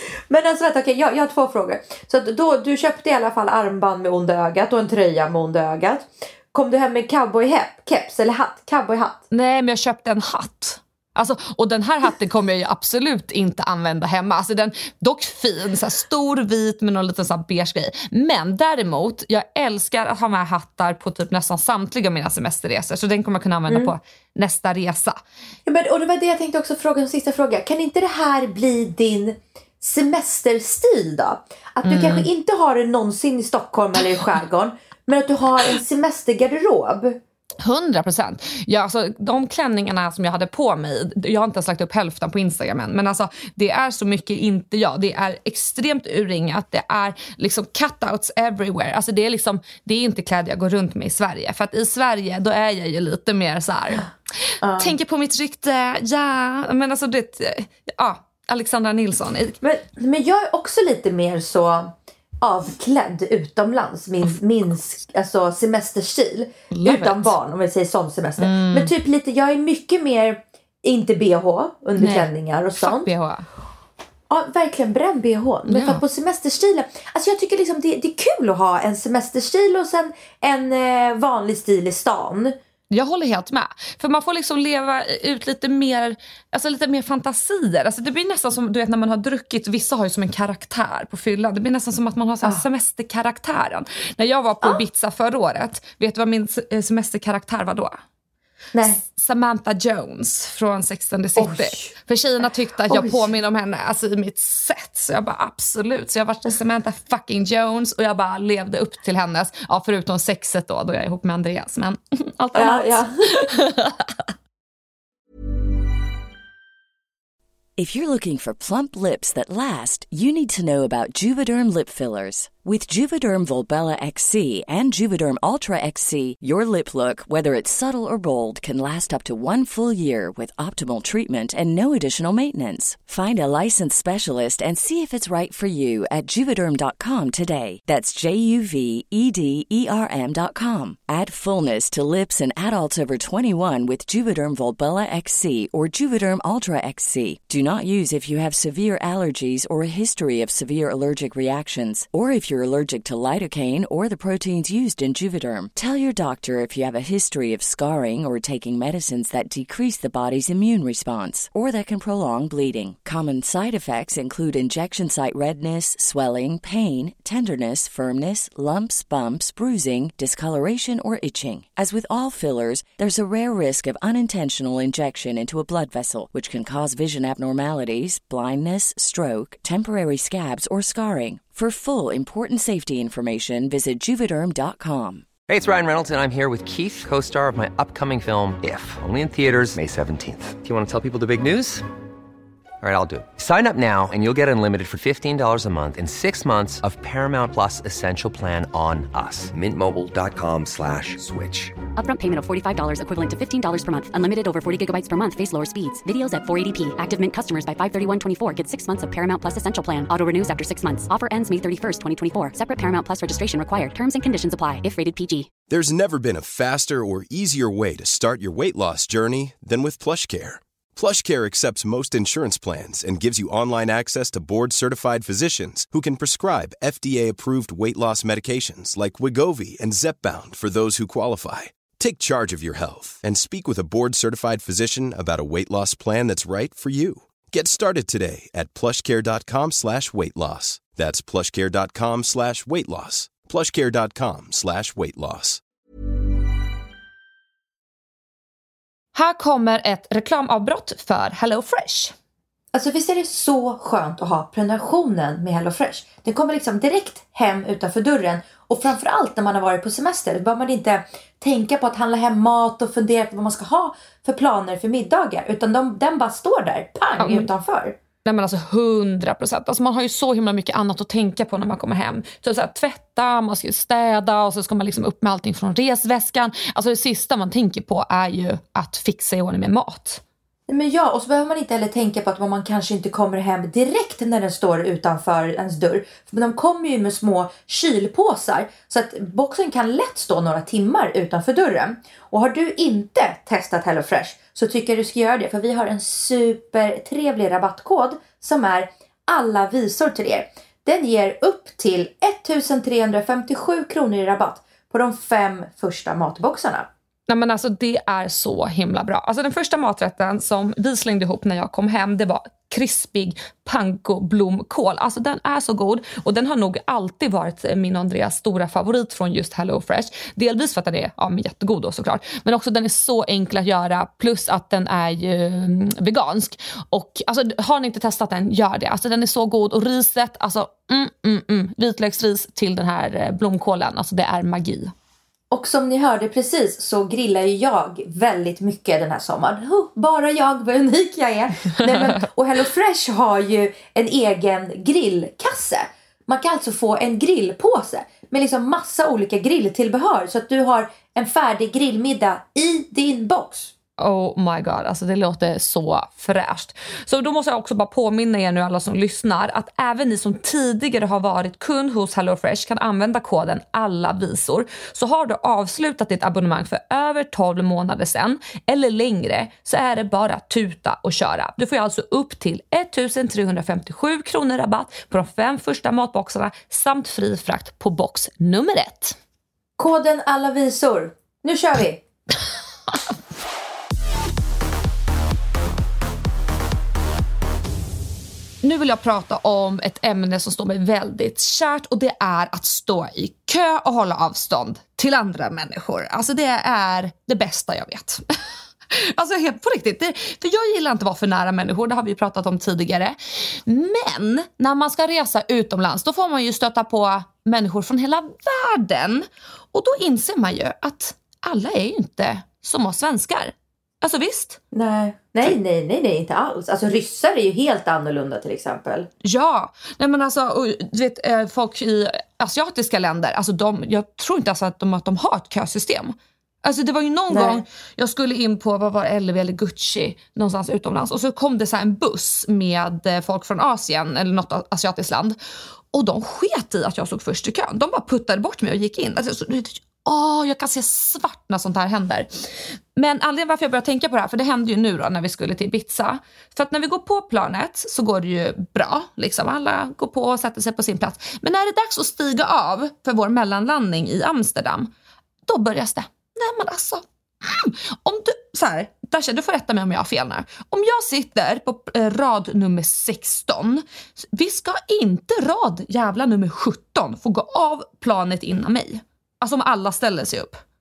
Men alltså vänta, okej, jag, jag har två frågor. Så då, du köpte i alla fall armband med onda ögat och en tröja med onda ögat. Kom du hem med cowboykeps eller hatt? Cowboyhatt? Nej men jag köpte en hatt. Alltså, och den här hatten kommer jag ju absolut inte använda hemma. Alltså den, dock fin, så stor vit med någon liten så här beige grej. Men däremot, jag älskar att ha med hattar på typ nästan samtliga mina semesterresor. Så den kommer jag kunna använda Mm. på nästa resa. Ja, men, och det var det jag tänkte också fråga, en sista fråga. Kan inte det här bli din semesterstil då? Att du kanske inte har det någonsin i Stockholm eller i skärgården. Men att du har en semestergarderob. 100 procent. Ja, alltså, de klänningarna som jag hade på mig, jag har inte ens lagt upp hälften på Instagram än, men alltså, det är så mycket inte jag. Det är extremt urringat, det är liksom cutouts everywhere. Alltså, det, är liksom, det är inte kläder jag går runt med i Sverige. För att i Sverige då är jag ju lite mer så här, tänker på mitt rykte, ja, men alltså det, ja, Alexandra Nilsson. Men, men jag är också lite mer så avklädd utomlands. Min, min alltså semesterstil. Love utan it. barn om vi säger sån semester. Men typ lite, jag är mycket mer, inte bh under klänningar och sånt. bh. Ja, verkligen bränn bh. Men Ja. för på semesterstilen, alltså jag tycker liksom det, det är kul att ha en semesterstil och sen en eh, vanlig stil i stan. Jag håller helt med. För man får liksom leva ut lite mer, alltså lite mer fantasier. Alltså det blir nästan som du vet när man har druckit, vissa har ju som en karaktär på fyllan. Det blir nästan som att man har så här semesterkaraktären. När jag var på Ibiza förra året, vet du vad min eh, semesterkaraktär var då? Nej. Samantha Jones från Sex and the City. Oj. För tjejerna tyckte att jag Oj. påminner om henne alltså, i mitt sätt. Så jag bara absolut. Så jag var Samantha fucking Jones och jag bara levde upp till hennes, ja förutom sexet då, då jag är ihop med Andreas. Men allt Ja, annat. ja. If you're looking for plump lips that last, you need to know about Juvederm lip fillers. With Juvederm Volbella XC and Juvederm Ultra XC, your lip look, whether it's subtle or bold, can last up to one full year with optimal treatment and no additional maintenance. Find a licensed specialist and see if it's right for you at juvederm.com today. That's J U V E D E R M.com. Add fullness to lips in adults over 21 with Juvederm Volbella XC or Juvederm Ultra XC. Do not use if you have severe allergies or a history of severe allergic reactions, or if you're allergic to lidocaine or the proteins used in Juvederm. Tell your doctor if you have a history of scarring or taking medicines that decrease the body's immune response or that can prolong bleeding. Common side effects include injection site redness, swelling, pain, tenderness, firmness, lumps, bumps, bruising, discoloration, or itching. As with all fillers, there's a rare risk of unintentional injection into a blood vessel, which can cause vision abnormalities, blindness, stroke, temporary scabs, or scarring. For full important safety information, visit juvederm.com. Hey, it's Ryan Reynolds, and I'm here with Keith, co star of my upcoming film, If, only in theaters, May 17th. Do you want to tell people the big news? All right, I'll do it. Sign up now and you'll get unlimited for $15 a month in six months of Paramount Plus Essential Plan on us. Mintmobile.com slash switch. Upfront payment of $45 equivalent to $15 per month. Unlimited over 40 gigabytes per month. Face lower speeds. Videos at 480p. Active Mint customers by 531.24 get six months of Paramount Plus Essential Plan. Auto renews after six months. Offer ends May 31st, 2024. Separate Paramount Plus registration required. Terms and conditions apply if rated PG. There's never been a faster or easier way to start your weight loss journey than with PlushCare. PlushCare accepts most insurance plans and gives you online access to board-certified physicians who can prescribe FDA-approved weight loss medications like Wigovi and Zepbound for those who qualify. Take charge of your health and speak with a board-certified physician about a weight loss plan that's right for you. Get started today at plushcare.com slash weight loss. That's plushcare.com slash weight loss. plushcare.com slash weight loss. Här kommer ett reklamavbrott för HelloFresh. Alltså visst är det så skönt att ha prenumerationen med HelloFresh. Den kommer liksom direkt hem utanför dörren och framförallt när man har varit på semester. Då behöver man inte tänka på att handla hem mat och fundera på vad man ska ha för planer för middagar. Utan de, den bara står där, pang, Mm. utanför. Nej men alltså 100 procent. Alltså man har ju så himla mycket annat att tänka på när man kommer hem. Så så här, tvätta, man ska ju städa och så ska man liksom upp med allting från resväskan. Alltså det sista man tänker på är ju att fixa i ordning med mat. Nej, Men ja, och så behöver man inte heller tänka på att man kanske inte kommer hem direkt när den står utanför ens dörr. Men de kommer ju med små kylpåsar så att boxen kan lätt stå några timmar utanför dörren. Och har du inte testat HelloFresh så tycker jag du ska göra det för vi har en supertrevlig rabattkod som är alla visor till er. Den ger upp till 1357 kronor i rabatt på de fem första matboxarna. Nej men alltså det är så himla bra. Alltså den första maträtten som vi slängde ihop när jag kom hem det var krispig panko-blomkål. Alltså den är så god och den har nog alltid varit min och Andreas stora favorit från just Hello Fresh. Delvis för att den är ja, men jättegod då såklart. Men också den är så enkel att göra plus att den är ju mm, vegansk. Och alltså, har ni inte testat den, gör det. Alltså den är så god och riset, alltså mm, mm, mm. vitlöksris till den här eh, blomkålen, alltså det är magi. Och som ni hörde precis så grillar ju jag väldigt mycket den här sommaren. Oh, bara jag, vad unik jag är. Nej, men, och HelloFresh har ju en egen grillkasse. Man kan alltså få en grillpåse med liksom massa olika grilltillbehör så att du har en färdig grillmiddag i din box. Oh my god, alltså det låter så fräscht. Så då måste jag också bara påminna er nu alla som lyssnar att även ni som tidigare har varit kund hos HelloFresh kan använda koden alla visor. Så har du avslutat ditt abonnemang för över 12 månader sedan eller längre så är det bara tuta och köra. Du får ju alltså upp till 1357 kronor rabatt på de fem första matboxarna samt fri frakt på box nummer ett. Koden alla visor. Nu kör vi! Nu vill jag prata om ett ämne som står mig väldigt kärt och det är att stå i kö och hålla avstånd till andra människor. Alltså det är det bästa jag vet. Alltså helt på riktigt. Det, för jag gillar inte att vara för nära människor, det har vi pratat om tidigare. Men när man ska resa utomlands då får man ju stöta på människor från hela världen. Och då inser man ju att alla är ju inte som oss svenskar. Alltså visst? Nej, nej, nej, nej, nej inte alls. Alltså ryssar är ju helt annorlunda till exempel. Ja, nej men alltså och, du vet, eh, folk i asiatiska länder, alltså de, jag tror inte alltså att, de, att de har ett kösystem. Alltså det var ju någon Nej. gång jag skulle in på vad var LV eller Gucci någonstans utomlands och så kom det så här en buss med eh, folk från Asien eller något asiatiskt land och de sket i att jag stod först i kön. De bara puttade bort mig och gick in. Alltså, åh, jag kan se svart när sånt här händer. Men anledningen varför jag började tänka på det här, för det hände ju nu då när vi skulle till Ibiza. För att när vi går på planet så går det ju bra. Liksom. Alla går på och sätter sig på sin plats. Men när det är dags att stiga av för vår mellanlandning i Amsterdam, då börjar det. Nej men alltså, mm, om du, så här, Dasha du får rätta mig om jag har fel nu. Om jag sitter på eh, rad nummer 16, vi ska inte rad jävla nummer 17 få gå av planet innan mig. Alltså om alla ställer sig upp.